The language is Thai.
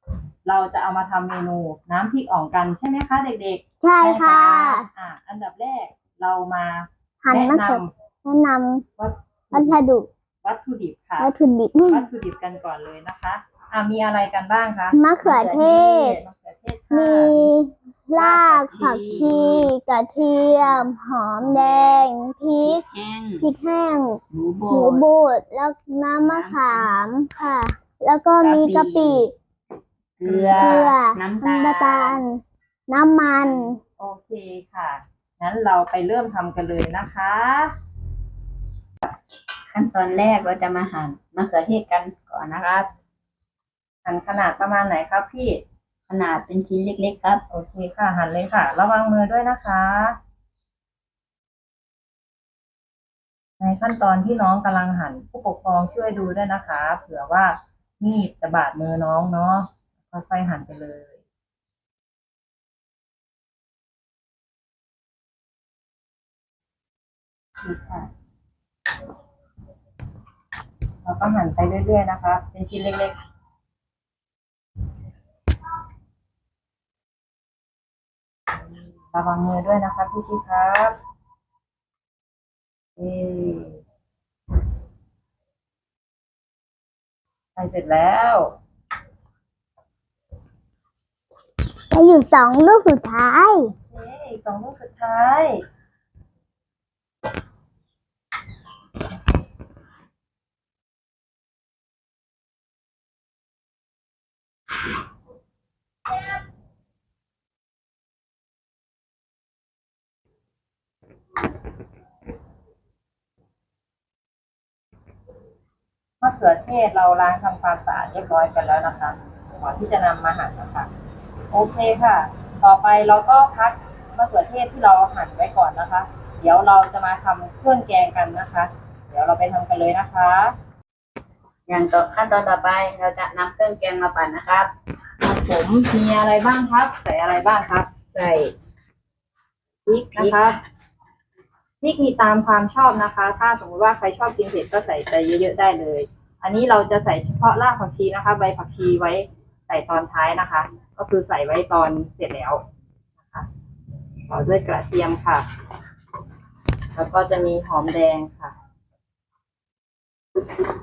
เราจะเอามาทำเมนูน้ำพริกอ่องกันใช่ไหมคะ เด็กๆ ใช่ค่ะใช่รับอะอันดับแรกเรามา หั่นแนะมะนเขือแนะนำวัตำวัสดุวัตถุดิบค่ะ วัตถุดิบ วัตถุดิบกันก่อนเลยนะคะอะมีอะไรกันบ้างคะมะเขือเทศ มะเขือเทศมีค่ะรากผักชี กระเทียม หอมแดงพริกแห้งพริกแห้ง หมูโบหมูด บูดแล้วน้ำมะขามค่ะ แล้วก็มีกะปิเกลือ เกลือน้ำน้ำตาตาลลน้ำมัน โอเคค่ะ งั้นเราไปเริ่มทำกันเลยนะคะ ขั้นตอนแรกเราจะมาหั่นมะเขือเทศกันก่อนนะครับหั่นขนาดประมาณไหนครับพี่ขนาดเป็นชิ้นเล็ก ๆ ครับ โอเคค่ะหั่นเลยค่ะ ระวังมือด้วยนะคะ ในขั้นตอนที่น้องกำลังหั่นผู้ปกครองช่วยดูด้วยนะคะ เผื่อว่ามีดจะบาดมือน้องเนาะค่อยๆหั่นไปเลย ฉีกค่ะเราก็หั่นไปเรื่อยๆนะคะ เป็นชิ้นเล็กๆระวังมือด้วยนะคะพี่ชิครับเอใส่เสร็จแล้วจะอยู่สองลูกสุดท้ายเย้อีกสองลูกสุดท้าย มะเขือเทศเราล้างทำความสะอาดเรียบร้อยกันแล้วนะคะก่อนที่จะนำมาหั่นนะคะโอเคค่ะ ต่อไปเราก็พักมะเขือเทศที่เราหั่นไว้ก่อนนะคะ เดี๋ยวเราจะมาทำเครื่องแกงกันนะคะ เดี๋ยวเราไปทำกันเลยนะคะ อย่างต่อขั้นตอนต่อไปเราจะนำเครื่องแกงมาปั่นนะครับผมมีอะไรบ้างครับ ใส่อะไรบ้างครับ ใส่พริกนะครับ พริกมีตามความชอบนะคะ ถ้าสมมติว่าใครชอบกินเผ็ดก็ใส่ใจเยอะๆได้เลย อันนี้เราจะใส่เฉพาะรากผักชีนะคะ ใบผักชีไว้ใส่ตอนท้ายนะคะ ก็คือใส่ไว้ตอนเสร็จแล้วนะคะต่อด้วยกระเทียมค่ะ แล้วก็จะมีหอมแดงค่ะ